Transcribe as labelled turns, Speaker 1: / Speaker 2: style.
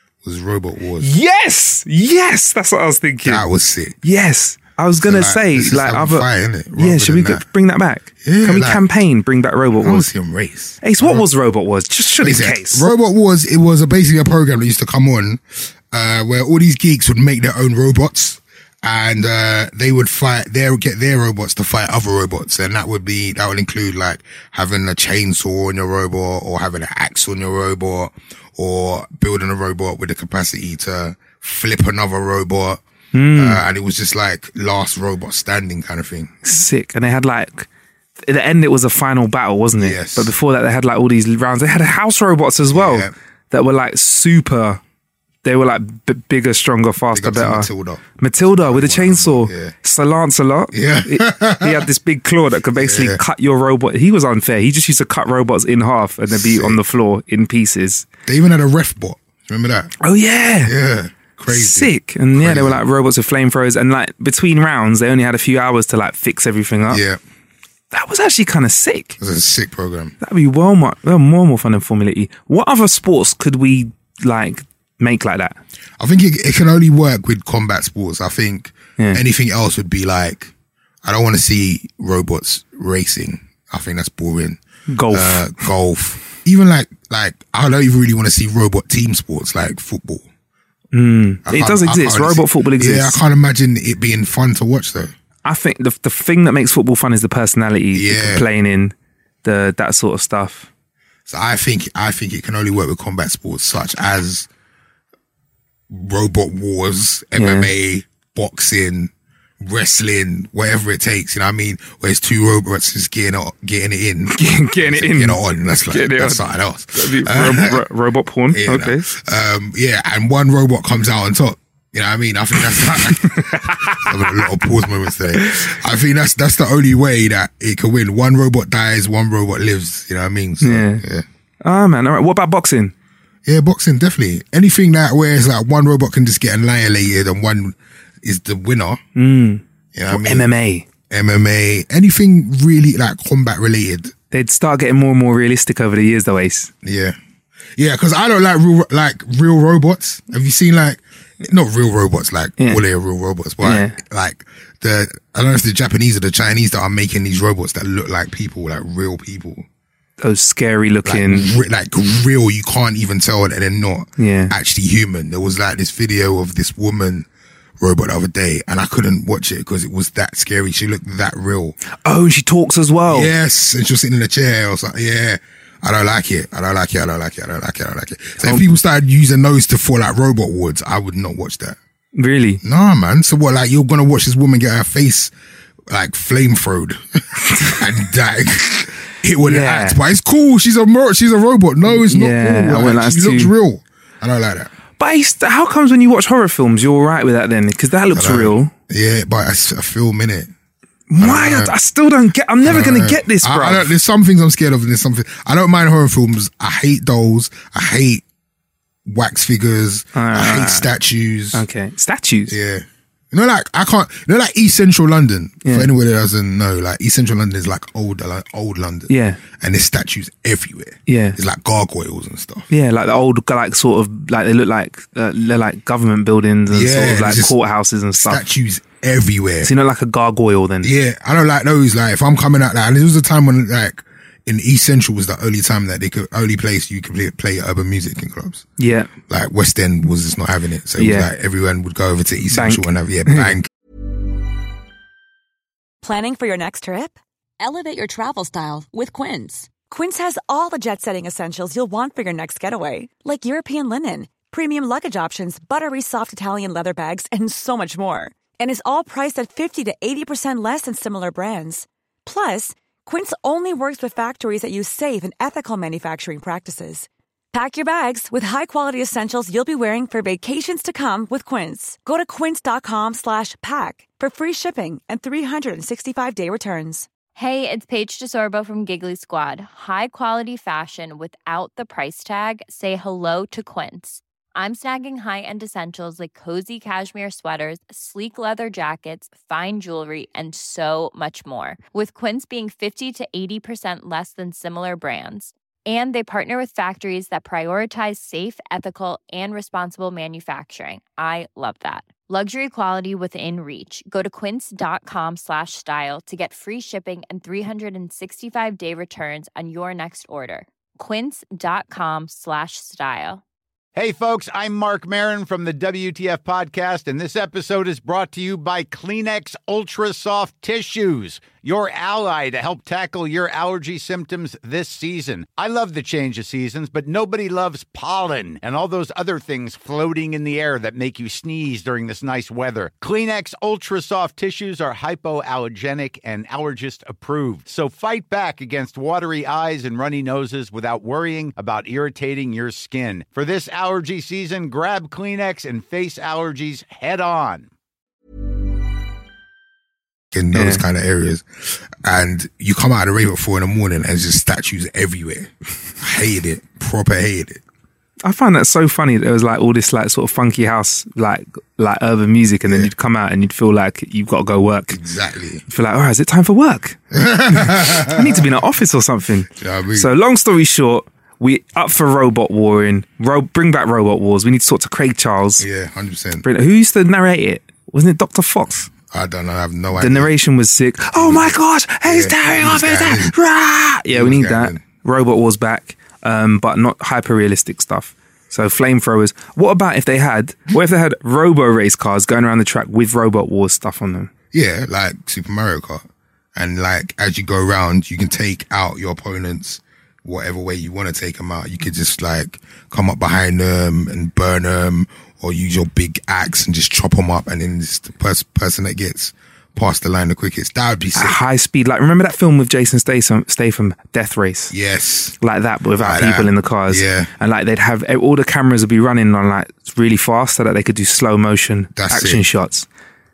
Speaker 1: Was Robot Wars?
Speaker 2: yes, yes, that's what I was thinking.
Speaker 1: That was sick.
Speaker 2: yes, I was gonna
Speaker 1: like,
Speaker 2: say
Speaker 1: this is
Speaker 2: like
Speaker 1: having
Speaker 2: other.
Speaker 1: fire, innit?
Speaker 2: yeah,
Speaker 1: Rather
Speaker 2: should we
Speaker 1: than
Speaker 2: go-
Speaker 1: that.
Speaker 2: bring that back?
Speaker 1: Yeah,
Speaker 2: Can we
Speaker 1: like-
Speaker 2: campaign bring back Robot
Speaker 1: I want
Speaker 2: Wars?
Speaker 1: to see him race.
Speaker 2: Ace, what was Robot Wars? Just should in
Speaker 1: Listen,
Speaker 2: case.
Speaker 1: Robot Wars, it was a, basically a program that used to come on uh, where all these geeks would make their own robots and uh, they would fight, they would get their robots to fight other robots. And that would be, that would include like having a chainsaw on your robot or having an axe on your robot or building a robot with the capacity to flip another robot.
Speaker 2: Hmm.
Speaker 1: Uh, and it was just like last robot standing kind of thing.
Speaker 2: sick. And they had like at the end, it was a final battle, wasn't it?
Speaker 1: Yes.
Speaker 2: But before that, they had like all these rounds. They had house robots as well
Speaker 1: Yeah.
Speaker 2: that were like super. They were like b- bigger, stronger, faster,
Speaker 1: up to
Speaker 2: better.
Speaker 1: Matilda.
Speaker 2: Matilda with a chainsaw.
Speaker 1: Oh, yeah.
Speaker 2: Sir Lancelot.
Speaker 1: Yeah.
Speaker 2: he, he had this big claw that could basically cut your robot. He was unfair. He just used to cut robots in half and they'd be on the floor in pieces.
Speaker 1: They even had a ref bot. Remember that?
Speaker 2: Oh yeah.
Speaker 1: Yeah. Crazy.
Speaker 2: Sick. And yeah, they were uh, like robots with flamethrowers. And like between rounds, they only had a few hours to like fix everything up.
Speaker 1: Yeah.
Speaker 2: That was actually kind of sick.
Speaker 1: It's a sick program.
Speaker 2: That'd be well more, well, more more fun than Formula E. What other sports could we like make like that?
Speaker 1: I think it, it can only work with combat sports. I think
Speaker 2: Yeah.
Speaker 1: anything else would be like, I don't want to see robots racing. I think that's boring.
Speaker 2: Golf.
Speaker 1: Uh, golf. Even like, like, I don't even really want to see robot team sports like football. I
Speaker 2: Hmm. it
Speaker 1: can't-
Speaker 2: does
Speaker 1: I can't
Speaker 2: exist.
Speaker 1: really
Speaker 2: Robot
Speaker 1: see-
Speaker 2: football exists.
Speaker 1: Yeah, I can't imagine it being fun to watch though.
Speaker 2: I think the the thing that makes football fun is the personality, the
Speaker 1: Yeah.
Speaker 2: complaining, the that sort of stuff.
Speaker 1: So I think I think it can only work with combat sports such as robot wars, MMA, boxing, wrestling, whatever it takes. You know what I mean? Where it's two robots just getting it, getting it in,
Speaker 2: Getting it in.
Speaker 1: getting it on. That's like
Speaker 2: Getting it
Speaker 1: that's
Speaker 2: on.
Speaker 1: something else.
Speaker 2: Ro- ro- robot porn.
Speaker 1: You know?
Speaker 2: okay.
Speaker 1: Um, yeah, and one robot comes out on top. You know what I mean? I think that's having a lot of pause moments today. I think that's that's the only way that it can win. One robot dies, one robot lives. You know what I mean? So,
Speaker 2: Yeah.
Speaker 1: yeah.
Speaker 2: Ah man. All right. What about boxing?
Speaker 1: Yeah, boxing definitely. Anything that where it's like one robot can just get annihilated and one is the winner. Mm.
Speaker 2: Hmm.
Speaker 1: You know what I
Speaker 2: MMA.
Speaker 1: mean? MMA, anything really like combat related.
Speaker 2: They'd start getting more and more realistic over the years, though. Ace.
Speaker 1: Yeah, yeah. Because I don't like real, like real robots. Have you seen like not real robots, like
Speaker 2: Yeah.
Speaker 1: all they are real robots, but
Speaker 2: Yeah.
Speaker 1: like the I don't know if the Japanese or the Chinese that are making these robots that look like people, like real people.
Speaker 2: Those scary
Speaker 1: like,
Speaker 2: looking.
Speaker 1: re- like real. You can't even tell that they're not
Speaker 2: Yeah.
Speaker 1: actually human. There was like this video of this woman robot the other day, and I couldn't watch it because it was that scary. She looked that real.
Speaker 2: Oh, and she talks as well.
Speaker 1: Yes, and she was sitting in a chair or something. Yeah. I don't like it. I don't like it. I don't like it. I don't like it. I don't like it. So
Speaker 2: Um,
Speaker 1: if people started using those to fall like robot wards, I would not watch that.
Speaker 2: Really.
Speaker 1: Nah, man. So what? Like you're gonna watch this woman get her face like flamethrowed and die. It would
Speaker 2: Yeah.
Speaker 1: act, but it's cool. She's a ro- she's a robot. No, it's not
Speaker 2: Yeah, I
Speaker 1: cool.
Speaker 2: wouldn't
Speaker 1: Like,
Speaker 2: like
Speaker 1: she
Speaker 2: to-
Speaker 1: looks real. I don't like that.
Speaker 2: But Ace, how comes when you watch horror films, you're all right with that then? Because that looks real.
Speaker 1: Yeah, but it's a film in it.
Speaker 2: Why? I, I still don't get. I'm never gonna get this,
Speaker 1: I,
Speaker 2: bro.
Speaker 1: I don't, there's some things I'm scared of, and there's something I don't mind horror films. I hate dolls. I hate wax figures. I hate statues.
Speaker 2: Ah. okay. Statues.
Speaker 1: Yeah. You know, like I can't. You know, like East Central London.
Speaker 2: Yeah.
Speaker 1: For anyone that doesn't know, like East Central London is like old, like old London.
Speaker 2: Yeah.
Speaker 1: And there's statues everywhere.
Speaker 2: Yeah.
Speaker 1: It's like gargoyles and stuff.
Speaker 2: Yeah, like the old, like sort of, like they look like uh, they're like government buildings and
Speaker 1: Yeah,
Speaker 2: sort of like
Speaker 1: just
Speaker 2: courthouses and stuff.
Speaker 1: Statues everywhere.
Speaker 2: So you know, like a gargoyle then.
Speaker 1: Yeah, I don't like those. Like, if I'm coming out, like, and it was a time when, like, in East Central was the only time that they could, only place you could play, play urban music in clubs.
Speaker 2: Yeah.
Speaker 1: Like, West End was just not having it. So it
Speaker 2: Yeah.
Speaker 1: was like everyone would go over to East
Speaker 2: Bank.
Speaker 1: Central and have, yeah, bank.
Speaker 3: Planning for your next trip? Elevate your travel style with Quince. Quince has all the jet setting essentials you'll want for your next getaway, like European linen, premium luggage options, buttery soft Italian leather bags, and so much more. And is all priced at 50 to 80% less than similar brands. Plus, Quince only works with factories that use safe and ethical manufacturing practices. Pack your bags with high-quality essentials you'll be wearing for vacations to come with Quince. Go to quince.com slash pack for free shipping and 365-day returns.
Speaker 4: Hey, it's Paige DeSorbo from Giggly Squad. High quality fashion without the price tag. Say hello to Quince. I'm snagging high-end essentials like cozy cashmere sweaters, sleek leather jackets, fine jewelry, and so much more. With Quince being 50 to 80% less than similar brands. And they partner with factories that prioritize safe, ethical, and responsible manufacturing. I love that. Luxury quality within reach. Go to quince.com slash style to get free shipping and 365 day returns on your next order. Quince.com slash style.
Speaker 5: Hey, folks, I'm Mark Marin from the WTF Podcast, and this episode is brought to you by Kleenex Ultra Soft Tissues, your ally to help tackle your allergy symptoms this season. I love the change of seasons, but nobody loves pollen and all those other things floating in the air that make you sneeze during this nice weather. Kleenex Ultra Soft Tissues are hypoallergenic and allergist approved, so fight back against watery eyes and runny noses without worrying about irritating your skin. For this allergy season, grab Kleenex and face allergies head on.
Speaker 1: in those
Speaker 2: Yeah.
Speaker 1: kind of areas. And you come out of the rave at four in the morning and there's just statues everywhere. I hated it. Proper hated it.
Speaker 2: I found that so funny. There was like all this like sort of funky house, like like urban music, and then you'd come out and you'd feel like you've got to go work.
Speaker 1: Exactly.
Speaker 2: You'd feel like, all right, is it time for work? I need to be in an office or something.
Speaker 1: Yeah, I mean-
Speaker 2: So long story short, we up for robot warring. Ro- bring back robot wars. We need to talk to Craig Charles.
Speaker 1: Yeah, hundred percent.
Speaker 2: Bring- Who used to narrate it? Wasn't it Doctor Fox?
Speaker 1: I don't know. I have no
Speaker 2: The
Speaker 1: idea.
Speaker 2: narration was sick. Oh my god, he's
Speaker 1: Yeah,
Speaker 2: tearing
Speaker 1: he's
Speaker 2: off his head.
Speaker 1: got it.
Speaker 2: Rah! Yeah, we
Speaker 1: He's
Speaker 2: need
Speaker 1: got
Speaker 2: that.
Speaker 1: it.
Speaker 2: Robot Wars back, um, but not hyper realistic stuff. So flamethrowers. What about if they had? What if they had Robo race cars going around the track with Robot Wars stuff on them?
Speaker 1: yeah, like Super Mario Kart, and like as you go around, you can take out your opponents whatever way you want to take them out. You could just like come up behind them and burn them, or use your big axe and just chop them up, and then it's the pers- person that gets past the line the quickest. That would be
Speaker 2: At
Speaker 1: sick.
Speaker 2: high speed, like remember that film with Jason Statham, Statham Death Race.
Speaker 1: Yes.
Speaker 2: like that, but without
Speaker 1: Like that.
Speaker 2: people in the cars.
Speaker 1: Yeah.
Speaker 2: and like they'd have all the cameras would be running on like really fast, so that they could do slow motion
Speaker 1: That's
Speaker 2: action
Speaker 1: it.
Speaker 2: shots.